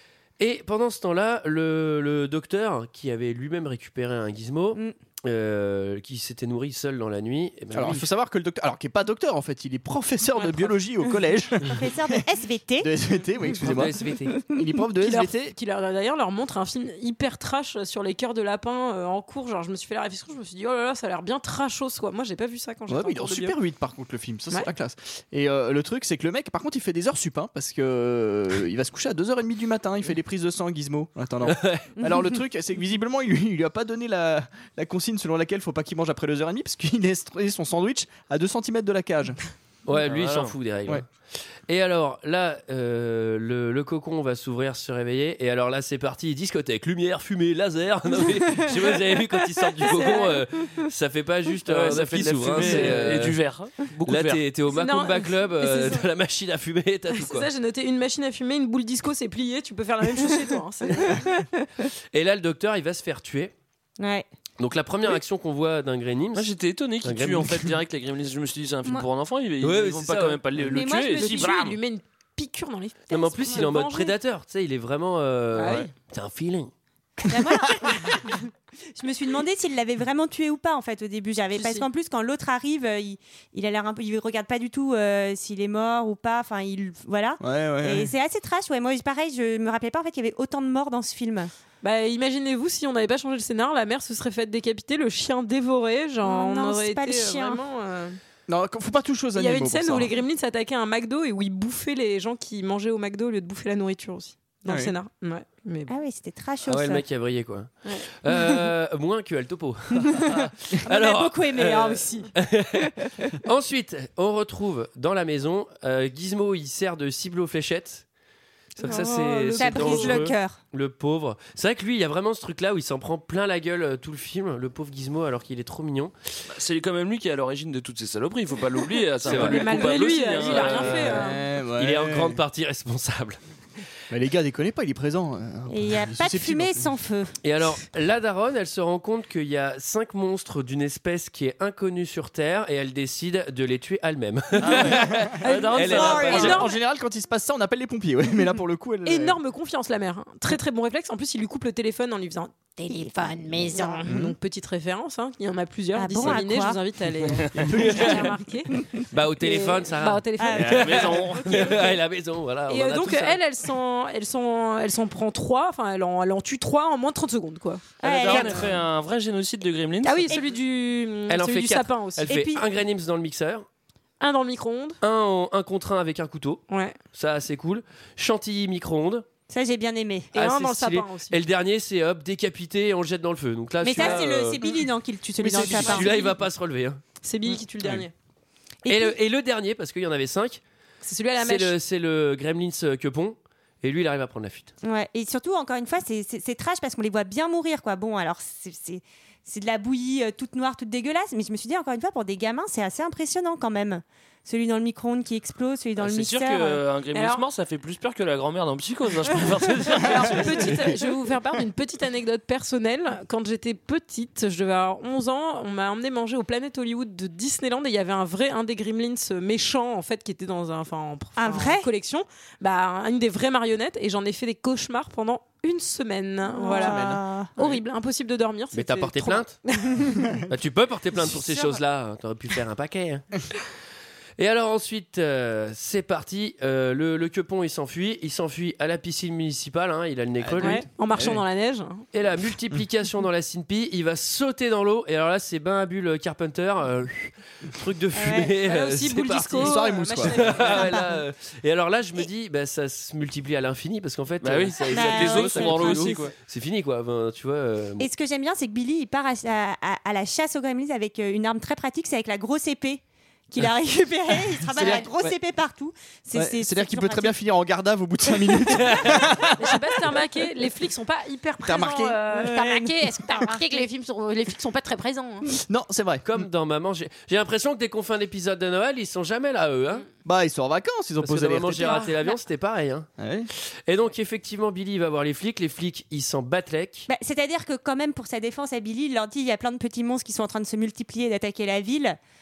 Et pendant ce temps-là, le, le docteur, qui avait lui-même récupéré un gizmo, Mm. euh, qui s'était nourri seul dans la nuit, eh ben, Alors, lui, il faut savoir que le docteur, alors qui est pas docteur en fait, il est professeur de biologie au collège Professeur de SVT. de SVT. Oui, il prend excusez-moi. de SVT. Il est prof de Qui leur- SVT. qui leur- d'ailleurs leur montre un film hyper trash euh, sur les cœurs de lapin euh, en cours. Genre, je me suis fait la réflexion, je me suis dit, oh là là, ça a l'air bien trashos quoi. Moi, j'ai pas vu ça quand j'étais Ouais, mais il est cours en de bio. super 8 par contre le film, ça c'est Ouais. la classe. Et euh, le truc c'est que le mec par contre il fait des heures sup hein, parce que euh, il va se coucher à 2h30 du matin, il fait des prises de sang Gizmo en attendant. Alors le truc c'est que visiblement il lui, il lui a pas donné la, la consigne selon laquelle faut pas qu'il mange après 2h30 parce qu'il laisse traîner son sandwich à 2 cm de la cage. Ouais, lui, il Ah, s'en non. fout des règles. Ouais. Et alors, là, euh, le, le cocon va s'ouvrir, se réveiller. Et alors là, c'est parti, discothèque, lumière, fumée, laser. Non, mais, je sais pas, vous avez vu quand ils sortent du cocon, euh, ça fait pas juste Ouais, euh, ça un fait de qui la s'ouvre. hein, fumée, c'est, euh, euh, et du verre. Beaucoup Là, de verre. t'es t'es au C'est Macumba normal. Club, euh, C'est ça. de la machine à fumer, t'as tout C'est quoi. ça, j'ai noté une machine à fumer, une boule disco, c'est plié, tu peux faire la même chose chez toi. hein, c'est- Et là, le docteur, il va se faire tuer. Ouais. Donc, la première action qu'on voit d'un Grey Nims. Moi j'étais étonné Un qu'il tue gremlin. en fait direct les gremlins. Je me suis dit c'est un film Moi- pour un enfant, ils, ils Ouais, vont c'est pas ça, quand ouais. même pas le, le mais moi, tuer. je me suis Si, dit, blam. il lui met une piqûre dans les fesses. Non, mais en pour plus, le il est en mode venger. prédateur, tu sais, il est vraiment. Ah Euh... oui. ouais. C'est un feeling. Bah, moi, je me suis demandé s'il l'avait vraiment tué ou pas en fait au début. J'avais Si, parce si. qu'en plus quand l'autre arrive, euh, il, il a l'air un peu, il regarde pas du tout euh, s'il est mort ou pas. Enfin, il voilà. Ouais ouais. Et c'est assez trash. Ouais, moi pareil, je me rappelais pas en fait qu'il y avait autant de morts dans ce film. Bah, imaginez-vous si on n'avait pas changé le scénar, la mère se serait faite décapiter, le chien dévoré, genre Oh non, on c'est aurait pas été le euh, chien. vraiment, euh, Non, faut pas toucher aux Il y animaux. avait une pour scène ça. hein. où les gremlins s'attaquaient à un McDo et où ils bouffaient les gens qui mangeaient au McDo au lieu de bouffer la nourriture aussi. Dans Ah le oui. scénar. Ouais, mais bon. Ah oui, c'était trash. Ah ouais, le ça. mec, il a brillé quoi. Ouais. Euh, moins que Al Topo. On a Ah, beaucoup aimé hein, euh, aussi. Ensuite, on retrouve dans la maison euh, Gizmo, il sert de cible aux fléchettes. Sauf que ça, Oh, c'est le- c'est Ça brise dangereux. le cœur. Le pauvre. C'est vrai que lui, il y a vraiment ce truc-là où il s'en prend plein la gueule euh, tout le film, le pauvre Gizmo, alors qu'il est trop mignon. C'est quand même lui qui est à l'origine de toutes ces saloperies, il faut pas l'oublier. hein, C'est C'est un vrai. peu Mais le malgré coupable lui, aussi, euh, hein. il a rien Euh, fait, hein. Ouais, Il est en ouais. grande partie responsable. Mais les gars, déconnez pas, il est présent. Euh, Et il n'y a Il est pas de susceptible, en fumée fait. sans feu. Et alors, la daronne, elle se rend compte qu'il y a cinq monstres d'une espèce qui est inconnue sur Terre et elle décide de les tuer elle-même. Ah, Daron, Elle ça est va là, pas. En, Énorme. gé- en général, quand il se passe ça, on appelle les pompiers. ouais, Mais là, pour le coup, elle. Énorme confiance, la mère. hein. Très très bon réflexe. En plus, il lui coupe le téléphone en lui faisant Téléphone, maison. Mmh. Donc, petite référence, hein. il y en a plusieurs Ah bon, disséminées. à quoi je vous invite à les, à les remarquer. bah, au téléphone, Et- ça. Bah, au téléphone. Ah, À la maison. à la maison, voilà. Et on en euh, a donc, tous un. elle, elle s'en, elle s'en, elle s'en prend trois. Enfin, elle en, elle en tue trois en moins de 30 secondes, quoi. Ah, Ouais, Daron et- a fait un vrai génocide de gremlins. Ah oui, celui du, Elle en celui fait du quatre. sapin aussi. Elle Et fait puis- un Grenims dans le mixeur, Un dans le micro-ondes. un, en- un contre un avec un couteau, Ouais. ça c'est cool. Chantilly micro-ondes. Ça, j'ai bien aimé. Et Ah, un c'est dans le stylé. sapin aussi. Et le dernier c'est hop, décapité et on le jette dans le feu. Donc là, Mais ça, celui-là, c'est le- euh, c'est Billy non, qui le tue, Mais celui dans le c'est- sapin. celui-là, il va pas se relever. hein. C'est Billy qui tue le dernier. Et, le, et le dernier, parce qu'il y en avait cinq, C'est celui à la c'est mèche. le, c'est le Gremlins euh, que pont. Et lui, il arrive à prendre la fuite. Ouais. Et surtout, encore une fois, c'est- c'est c'est trash parce qu'on les voit bien mourir, quoi. Bon, alors, c'est- c'est c'est de la bouillie euh, toute noire, toute dégueulasse. Mais je me suis dit, encore une fois, pour des gamins, c'est assez impressionnant quand même. Celui dans le micro-ondes qui explose, celui dans Ah, le C'est sûr mixeur. qu'un euh. Alors- grémissement, ça fait plus peur que la grand-mère dans Psychose. hein, je préfère te dire. Alors, petite- je vais vous faire part d'une petite anecdote personnelle. Quand j'étais petite, je devais avoir 11 ans, on m'a emmené manger au Planet Hollywood de Disneyland et il y avait un vrai, un des Gremlins euh, méchants en fait qui était dans un, enfin, en- Un en vrai collection, bah une des vraies marionnettes et j'en ai fait des cauchemars pendant une semaine. Voilà, Ah. horrible, impossible de dormir. Mais t'as c'était porté trop- plainte Bah, Tu peux porter plainte pour Je ces suis sûre. choses-là. T'aurais pu faire un paquet. hein. Et alors ensuite, euh, c'est parti. Euh, le, le quepon, il s'enfuit. Il s'enfuit à la piscine municipale. hein. Il a le Ah nez creux, lui. Ouais, en marchant Ouais. dans la neige. Et la multiplication dans la Sinpi, il va sauter dans l'eau. Et alors là, c'est bain à bulle Carpenter, euh, truc de fumée. Là euh, aussi, c'est boule parti. disco, L'histoire est euh, mousse, quoi. machine à laver. Ah ouais, là, euh, et alors là, je me dis, bah, ça se multiplie à l'infini parce qu'en fait, euh, Bah oui, ça- Bah, les ouais, autres sont dans l'eau c'est aussi. ouf. quoi. c'est fini quoi. Ben, tu vois, euh, bon. Et ce que j'aime bien, c'est que Billy, il part à, à- à la chasse aux gremlins avec euh, une arme très pratique, c'est avec la grosse épée qu'il a récupérée. Il se ramène C'est-à-dire- la grosse ouais. épée partout. C'est- Ouais, c'est- C'est-à-dire c'est qu'il toujours peut très bien finir en garde à vue au bout de 5 minutes. Ah, Mais Je sais pas si t'as remarqué, les flics sont pas hyper présents. T'as remarqué euh, Ouais. T'as remarqué Est-ce que t'as remarqué que les, films sont... euh, les flics sont pas très présents hein non, c'est vrai. comme dans Maman, j'ai j'ai l'impression que dès qu'on fait un épisode de Noël, ils sont jamais là eux. Hein Bah, ils sont en vacances, ils ont Parce que posé dans les Ah Maman, RTT. j'ai raté l'avion, c'était pareil. hein. Ouais. Et donc effectivement, Billy va voir les flics. Les flics, ils s'en battent lec. Bah, C'est-à-dire que quand même, pour sa défense à Billy, il leur dit il y a plein de petits monstres qui sont en train de se multiplier et d'attaquer la ville.